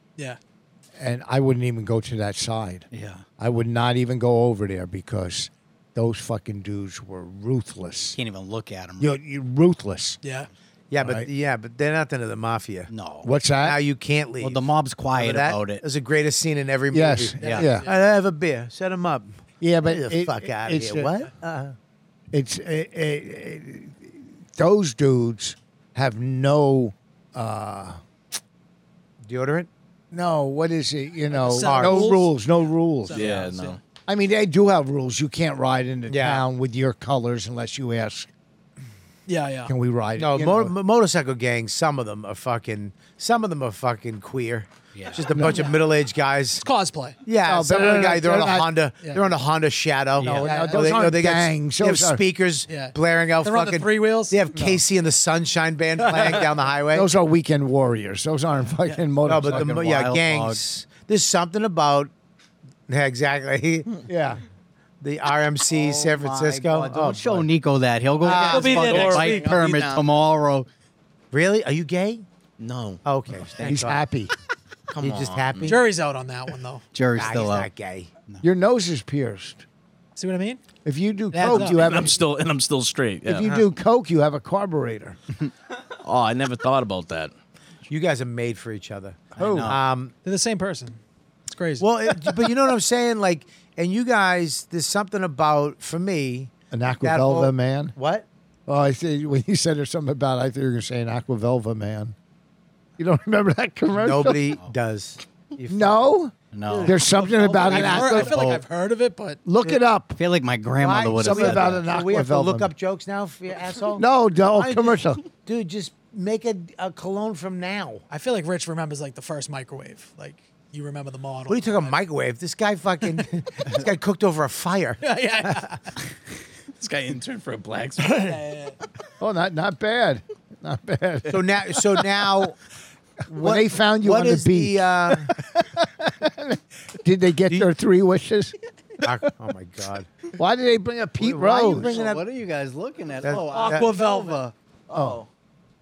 yeah. and I wouldn't even go to that side. Yeah. I would not even go over there because those fucking dudes were ruthless. Can't even look at them. You're, you're ruthless. Yeah. Yeah, but Right. yeah, but they're not into the mafia. no. What's Now that? you can't leave. Well, the mob's quiet Remember that? about it. It was the greatest scene in every movie. yes. Yeah. yeah. I have a beer. Set him up. Yeah, but Get the it- fuck it- out of it's here. a- what? Uh, it's it, it, it- those dudes have no deodorant. no what is it you know Some no rules. rules. no rules Yeah, Yeah. no. i mean they do have rules you can't ride into Yeah. town with your colors unless you ask Yeah. Yeah. can we ride No, you mo- know. mo- motorcycle gangs. Some of them are fucking. Some of them are fucking queer. Yeah. Just a bunch of middle-aged guys. Cosplay. Yeah, No, some but no, other no, guy. no, They're on a they're not- Honda. Yeah. They're on a Honda Shadow. No, Or no, they- those or aren't they got- gangs, they have those are- speakers Yeah. blaring out They're on the fucking three wheels? They have No. Casey and the Sunshine Band playing down the highway. those are weekend warriors those aren't fucking no, motorcycle but the mo- yeah wild hogs. gangs. There's something about. Yeah, exactly. yeah The RMC San Francisco. My Oh God, don't Oh, show boy. Nico that. He'll go Ah, get He'll his be there fucking next bike week. I'll be permit down. tomorrow. Really? Are you gay? No. Oh, okay. Thank he's God. happy Come He's just happy. Jury's out on that one though. Jerry's Nah, he's still out. not gay. your nose is pierced See what I mean? if you do That's coke not- you have And I'm still and I'm still straight. if you Yeah. do coke you have a carburetor Oh, I never thought about that. You guys are made for each other. Who? Um, They're the same person. It's crazy. well, it, but you know what I'm saying? Like, and you guys, there's something about, for me, an that whole- aquavelva man What? Oh, I see. When you said there's something about, it, I thought you were going to say an Aquavelva man. You don't remember that commercial? Nobody does. You No. No. There's something about an I've heard- I aqua. feel like I've heard of it, but Look it up. I feel like my grandmother would have Something said about that. an we have to Aquavelva. look up jokes now for your asshole? No, no Why commercial. just- dude, just make a, a cologne from now. I feel like Rich remembers like the first microwave. Like you remember the model. What are you talking about? Microwave? This guy fucking, this guy cooked over a fire. yeah, yeah. This guy interned for a blacksmith. Oh, not not bad. Not bad. So now, so now, when they found you what on the is beach, the? Uh, did they get their three wishes? aqu- oh my god! Why did they bring up Pete Why are you Rose? bringing up- What are you guys looking at? That- oh, that- Aquavelva. Oh,